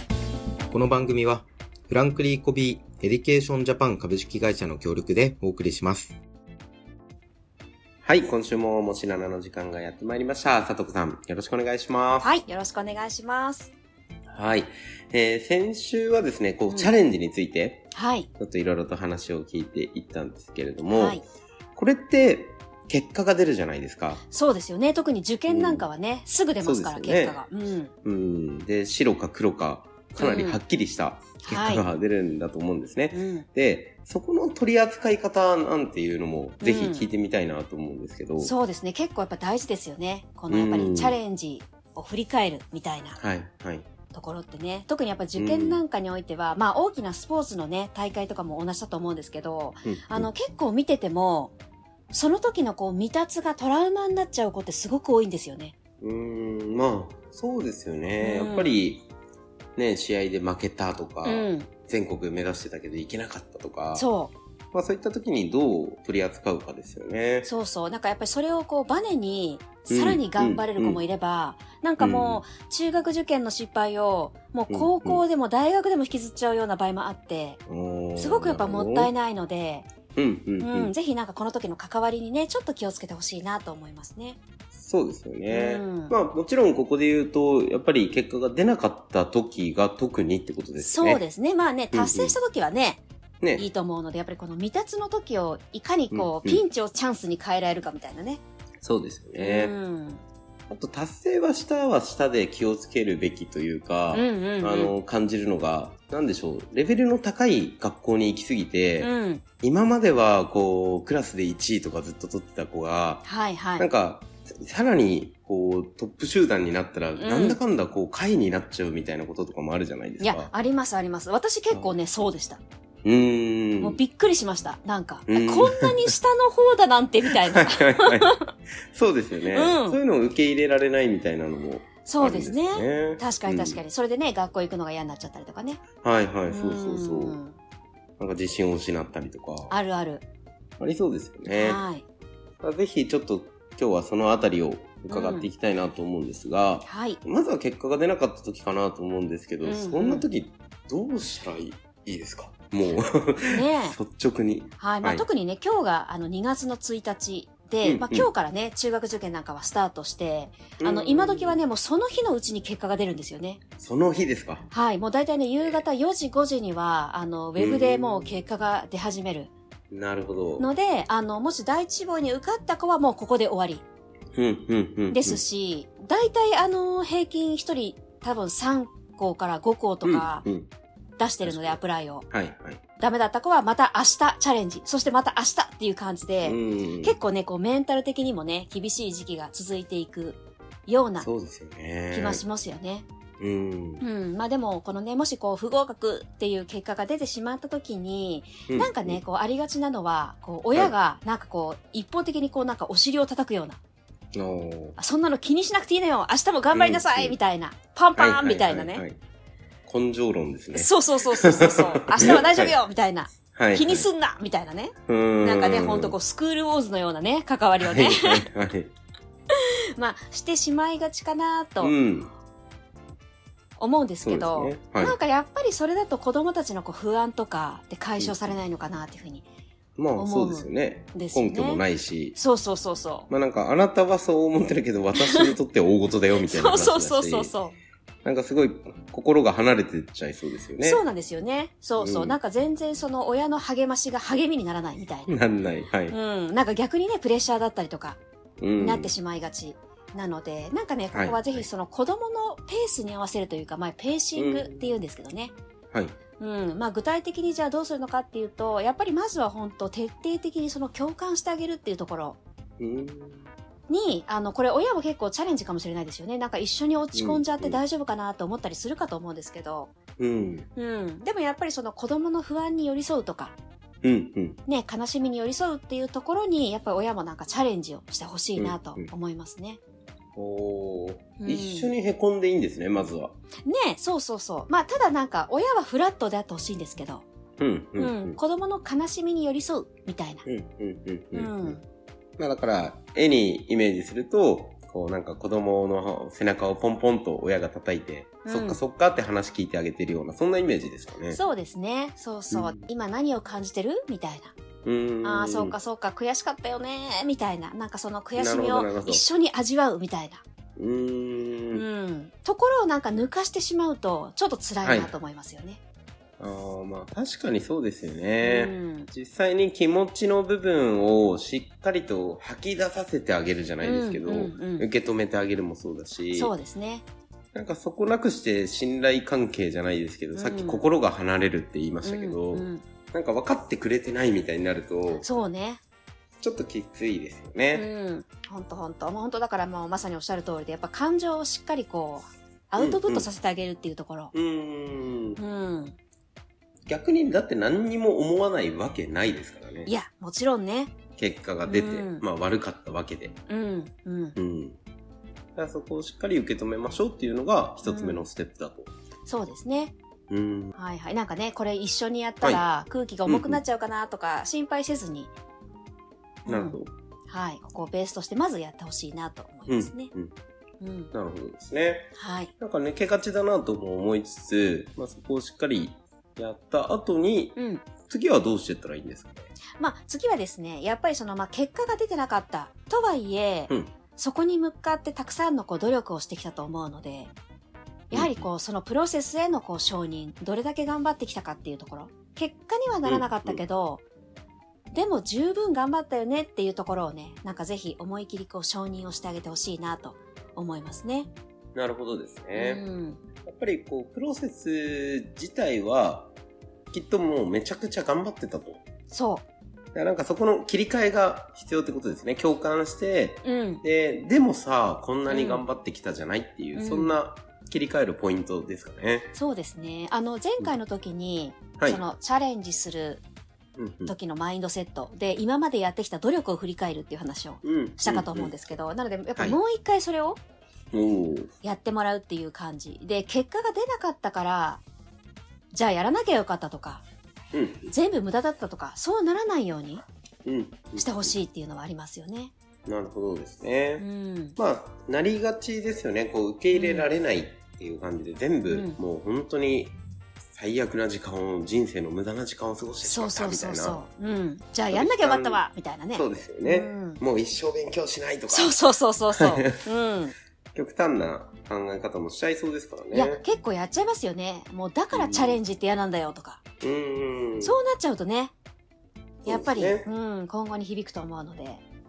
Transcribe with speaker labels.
Speaker 1: この番組は、フランクリー・コビー・エディケーション・ジャパン株式会社の協力でお送りします。はい、今週ももちななの時間がやってまいりました。さとこさん、よろしくお願いします。
Speaker 2: はい、よろしくお願いします。
Speaker 1: はい。えー、先週はですね、こ
Speaker 2: う
Speaker 1: う、
Speaker 2: ん
Speaker 1: チャレンジについて、
Speaker 2: はい。
Speaker 1: ちょっといろいろと話を聞いていったんですけれども、
Speaker 2: はい
Speaker 1: これって、結果が出るじゃないですか。
Speaker 2: そうですよね。特に受験なんかはね、すぐ出ますから、
Speaker 1: そうです
Speaker 2: 結
Speaker 1: よ
Speaker 2: 果が。うん。
Speaker 1: うん。で、白か黒か、かなりはっきりした結
Speaker 2: は
Speaker 1: 果
Speaker 2: い。
Speaker 1: が出るんだと思うんですね。
Speaker 2: うん。
Speaker 1: で、そこの取り扱い方なんていうのも、ぜひ聞いてみたいなと思うんですけど。
Speaker 2: そうですね。結構やっぱ大事ですよね。このやっぱ
Speaker 1: う
Speaker 2: り
Speaker 1: ん
Speaker 2: チャレンジを振り返るみたいな
Speaker 1: はい、はい。
Speaker 2: ところってね。特にやっぱ受験なんかにおいては、まあ大きなスポーツのね、大会とかも同じだと思うんですけど、
Speaker 1: うん
Speaker 2: あの、、結構見てても、その時のこう、未達がトラウマになっちゃう子ってすごく多いんですよね。
Speaker 1: うん、うーんまあ、そうですよね。
Speaker 2: うん
Speaker 1: やっぱり、ね、試合で負けたとか、
Speaker 2: うん。
Speaker 1: 全国目指してたけど行けなかったとか、
Speaker 2: そう。
Speaker 1: まあそういった時にどう取り扱うかですよね。
Speaker 2: そうそう。なんかやっぱりそれをこうバネに、さらに頑張れる子もいれば、なんかもう中学受験の失敗を、もう高校でも大学でも引きずっちゃうような場合もあって、
Speaker 1: おー
Speaker 2: すごくやっぱもったいないので、
Speaker 1: うん、うん、
Speaker 2: う、
Speaker 1: うんん。
Speaker 2: ぜひなんかこの時の関わりにね、ちょっと気をつけてほしいなと思いますね。
Speaker 1: そうですよね。
Speaker 2: うん
Speaker 1: まあもちろんここで言うと、やっぱり結果が出なかった時が特にってことですね。
Speaker 2: そうですね。まあね、
Speaker 1: うんうん
Speaker 2: 達成した時はね、
Speaker 1: す。ね。
Speaker 2: いいと思うので、やっぱりこの未達の時をいかにこう、
Speaker 1: うんうん
Speaker 2: ピンチをチャンスに変えられるかみたいなね。
Speaker 1: そうですよね。
Speaker 2: うん。
Speaker 1: あと達成はしたはしたで気をつけるべきというか、
Speaker 2: うんうん、うん。
Speaker 1: あの感じるのが何でしょうレベルの高い学校に行き過ぎて、
Speaker 2: うん。
Speaker 1: 今まではこうクラスで1位とかずっと取ってた子が、
Speaker 2: はいはい。
Speaker 1: なんかさらにこうトップ集団になったら、
Speaker 2: ん
Speaker 1: なんだかんだこう下位になっちゃうみたいなこととかもあるじゃないです
Speaker 2: い
Speaker 1: か。
Speaker 2: や、ありますあります。私結構ね、そうでした。
Speaker 1: うーん。
Speaker 2: もうびっくりしました。なんか、
Speaker 1: うん
Speaker 2: あこんなに下の方だなんてみたい な。
Speaker 1: はいはいはいそうですよね、
Speaker 2: うん
Speaker 1: そういうのを受け入れられないみたいなのも
Speaker 2: そうですね。
Speaker 1: あるんですね
Speaker 2: 確かに確か
Speaker 1: に、
Speaker 2: に。それでね、学校行くのが嫌になっちゃったりとかね。
Speaker 1: うんはいはい、そうそうそう。
Speaker 2: ん
Speaker 1: なんか自信を失ったりとか。
Speaker 2: あるある。
Speaker 1: ありそうですよね。
Speaker 2: はい。
Speaker 1: ぜひちょっと今日はそのあたりを伺っていきたいなと思うんですが、
Speaker 2: はい。
Speaker 1: まずは結果が出なかった時かなと思うんですけど、
Speaker 2: うんうん
Speaker 1: そんな時どうしたらいいですかもう、
Speaker 2: ね
Speaker 1: 率直に。
Speaker 2: はい。まあ、
Speaker 1: はい
Speaker 2: 特にね、今日があの2月の1日で、
Speaker 1: うん
Speaker 2: まあ
Speaker 1: うん
Speaker 2: 今日からね、中学受験なんかはスタートして、あの、
Speaker 1: うん
Speaker 2: 今時は。ね、もうその日のうちに結果が出るんですよね。
Speaker 1: その日ですか
Speaker 2: はい。もう大体ね、夕方4時5時には、あの、ウェブでもう結果が出始める。
Speaker 1: なるほど。
Speaker 2: ので、あの、もし第一志望に受かった子はもうここで終わ
Speaker 1: うんうんうんう
Speaker 2: り
Speaker 1: ん
Speaker 2: ですし、大体あの、平均一人多分3校から5校とか
Speaker 1: うんうん
Speaker 2: 出してるので、アプライを。
Speaker 1: はいはい。
Speaker 2: ダメだった子はまた明日チャレンジ、そしてまた明日っていう感じで、
Speaker 1: うん
Speaker 2: 結構ね、こうメンタル的にもね、厳しい時期が続いていくような
Speaker 1: そうですよね。
Speaker 2: 気がしますよね。
Speaker 1: うん。
Speaker 2: うん。まあでも、このね、もしこう不合格っていう結果が出てしまった時に、
Speaker 1: う
Speaker 2: なんかね、、こうありがちなのは、こう親がなんかこう一方的にこうなんかお尻を叩くような、
Speaker 1: おー
Speaker 2: あそんなの気にしなくていいのよ明日も頑張りなさ
Speaker 1: うんう
Speaker 2: い
Speaker 1: ん
Speaker 2: みたいな、パンパンみたいな
Speaker 1: ははは
Speaker 2: ね。
Speaker 1: は。根性論ですね。
Speaker 2: そうそうそうそうそう そう。明日は大丈夫よみたいな。
Speaker 1: はいはい
Speaker 2: 気にすんなみたいなね。
Speaker 1: うん
Speaker 2: なんかね、ほんとこう、スクールウォーズのようなね、関わりをね、
Speaker 1: はいはいはい。
Speaker 2: まあ、してしまいがちかなと
Speaker 1: うん。
Speaker 2: 思うんですけ
Speaker 1: そう
Speaker 2: ど、
Speaker 1: ですねはい
Speaker 2: なんかやっぱりそれだと子供たちのこう不安とかって解消されないのかなっていうふうに。
Speaker 1: ま
Speaker 2: 思
Speaker 1: あ
Speaker 2: う
Speaker 1: そうですよね。
Speaker 2: ですよね
Speaker 1: 根拠もないし。
Speaker 2: そうそうそうそ
Speaker 1: まあなんかあなたはそう思ってるけど私にとっては大事だよみ
Speaker 2: う。
Speaker 1: たいな
Speaker 2: そう
Speaker 1: 話だし。
Speaker 2: そうそうそうそう。
Speaker 1: なんかすごい心が離れてっちゃいそうですよね。
Speaker 2: そうなんですよね。そうそう。
Speaker 1: うん
Speaker 2: なんか全然その親の励ましが励みにならないみたいな。
Speaker 1: なんない。はい。
Speaker 2: うん。なんか逆にね、プレッシャーだったりとか、
Speaker 1: うん
Speaker 2: になってしまいがち。なので、なんかね、こ
Speaker 1: はい
Speaker 2: こはぜひその子供のペースに合わせるというか、まあ、ペーシングっていうんですけどね。
Speaker 1: はい。
Speaker 2: うん。まあ、具体的にじゃあどうするのかっていうと、やっぱりまずは本当徹底的にその共感してあげるっていうところ
Speaker 1: うん
Speaker 2: に、あの、これ親も結構チャレンジかもしれないですよね。なんか一緒に落ち込んじゃっ
Speaker 1: うんう
Speaker 2: て
Speaker 1: ん
Speaker 2: 大丈夫かなと思ったりするかと思うんですけど、
Speaker 1: うん。
Speaker 2: うん。でもやっぱりその子供の不安に寄り添うとか、
Speaker 1: うん。うん。
Speaker 2: ね、悲しみに寄り添うっていうところに、やっぱり親もなんかチャレンジをしてほしいなと
Speaker 1: うんうん
Speaker 2: 思いますね。
Speaker 1: おー
Speaker 2: うん
Speaker 1: 一緒に凹んでいいんですね、まずは。
Speaker 2: ねそうそうそう。まあ、ただなんか、親はフラットであってほしいんですけど、
Speaker 1: うん。
Speaker 2: うん、子供の悲しみに寄り添う、みたいな。
Speaker 1: うん。うん。うん。うん。
Speaker 2: うん。
Speaker 1: うん。まあだから、絵にイメージすると、こうなんか子供の背中をポンポンと親が叩いて、
Speaker 2: うん
Speaker 1: そっかそっかって話聞いてあげてるような、そんなイメージですかね。
Speaker 2: そうですね。そうそう。
Speaker 1: うん
Speaker 2: 今何を感じてるみたい
Speaker 1: うん。
Speaker 2: な。ああ、そうか。そうか。悔しかったよね。みたいな。なんかその悔しみ
Speaker 1: なるほどなるほ
Speaker 2: を
Speaker 1: ど
Speaker 2: 一緒に味わうみたいな。
Speaker 1: うー。
Speaker 2: うんん。ところをなんか抜かしてしまうと、ちょっと辛いなと思いますよね。
Speaker 1: あーまあ確かにそうですよ
Speaker 2: う
Speaker 1: ね。
Speaker 2: ん。
Speaker 1: 実際に気持ちの部分をしっかりと吐き出させてあげるじゃないですけど、
Speaker 2: うんうんうん
Speaker 1: 受け止めてあげるもそうだし、
Speaker 2: そうですね。
Speaker 1: なんかそこなくして信頼関係じゃないですけど、
Speaker 2: うん
Speaker 1: さっき心が離れるって言いましたけど、
Speaker 2: うんうん
Speaker 1: なんか分かってくれてないみたいになると、
Speaker 2: そうね。
Speaker 1: ちょっときついですよ
Speaker 2: う
Speaker 1: ね。
Speaker 2: ん。ほんとほんと。もうほんとだからもうまさにおっしゃる通りで、やっぱ感情をしっかりこう、アウトプットさせてあげるっていうところ。
Speaker 1: うーん。
Speaker 2: うん。
Speaker 1: 逆にだって何にも思わないわけないですからね
Speaker 2: い。や、もちろんね。
Speaker 1: 結果が出て、
Speaker 2: うん
Speaker 1: まあ悪かったわけで。
Speaker 2: うん。うん。
Speaker 1: うん。だからそこをしっかり受け止めましょうっていうのが一つ目のステップだと。
Speaker 2: そうですね。
Speaker 1: うん。
Speaker 2: はいはい。なんかね、これ一緒にやったら空気が重くなっちゃうかなとか心配せずに、
Speaker 1: なるほど。
Speaker 2: はい。ここをベースとしてまずやってほしいなと思
Speaker 1: う
Speaker 2: い
Speaker 1: ん。
Speaker 2: ますね。
Speaker 1: うん
Speaker 2: うん。
Speaker 1: なるほどですね。
Speaker 2: はい。
Speaker 1: なんか抜けがちだなとも思いつつ、まあそこをしっかりやった後に、
Speaker 2: うん。
Speaker 1: 次はどうしてったらいいんですかね。
Speaker 2: まあ、次はですね、やっぱりその、まあ、結果が出てなかった。とはいえ、
Speaker 1: うん
Speaker 2: そこに向かってたくさんのこう努力をしてきたと思うので、やはりこう、そのプロセスへのこう承認、どれだけ頑張ってきたかっていうところ。結果にはならなかったけど、でも十分頑張ったよねっていうところをね、なんかぜひ思い切りこう承認をしてあげてほしいなと思いますね。
Speaker 1: なるほどです
Speaker 2: う
Speaker 1: ね。
Speaker 2: ん。
Speaker 1: やっぱりこう、プロセス自体は、きっともうめちゃくちゃ頑張ってたと。
Speaker 2: そ
Speaker 1: だからなんかそこの切り替えが必要ってことですね。共感して、
Speaker 2: う。うん。
Speaker 1: で、でもさ、こんなに頑張ってきたじゃないっていう、
Speaker 2: うん
Speaker 1: そんな切り替えるポイントですかね。
Speaker 2: そうですね。あの、前回の時に、
Speaker 1: はい
Speaker 2: そ。の、チャレンジする
Speaker 1: うんうん
Speaker 2: 時のマインドセットで今までやってきた努力を振り返るっていう話を
Speaker 1: うん
Speaker 2: したかと思うんですけど、なのでやっぱもう一回それを
Speaker 1: うんうんおー
Speaker 2: やってもらうっていう感じで結果が出なかったからじゃあやらなきゃよかったとか
Speaker 1: うん
Speaker 2: 全部無駄だったとかそうならないように
Speaker 1: うんうん
Speaker 2: してほしいっていうのはありますよね。
Speaker 1: なるほどですね。
Speaker 2: うん、
Speaker 1: まあ、なりがちですよね。こう、受け入れられないっていう感じで、全部、
Speaker 2: うん
Speaker 1: もう本当に、最悪な時間を、人生の無駄な時間を過ごしてしま
Speaker 2: そう
Speaker 1: った
Speaker 2: そう
Speaker 1: みたい
Speaker 2: そ
Speaker 1: な。
Speaker 2: うそう、うん、じゃあやんなきゃよかったわみたいなね
Speaker 1: そうですよね。
Speaker 2: うん
Speaker 1: もう一生勉強しないとか、
Speaker 2: そうそうそうそうそう、う ん、
Speaker 1: 極端な考え方もしちゃいそうですからね。
Speaker 2: いや結構やっちゃいますよねもうだからチャレンジって嫌なんだよとか、
Speaker 1: うんうん。
Speaker 2: そうなっちゃうとねやっぱり
Speaker 1: そう
Speaker 2: う,、
Speaker 1: ですね
Speaker 2: ん、今後に響くと思うので。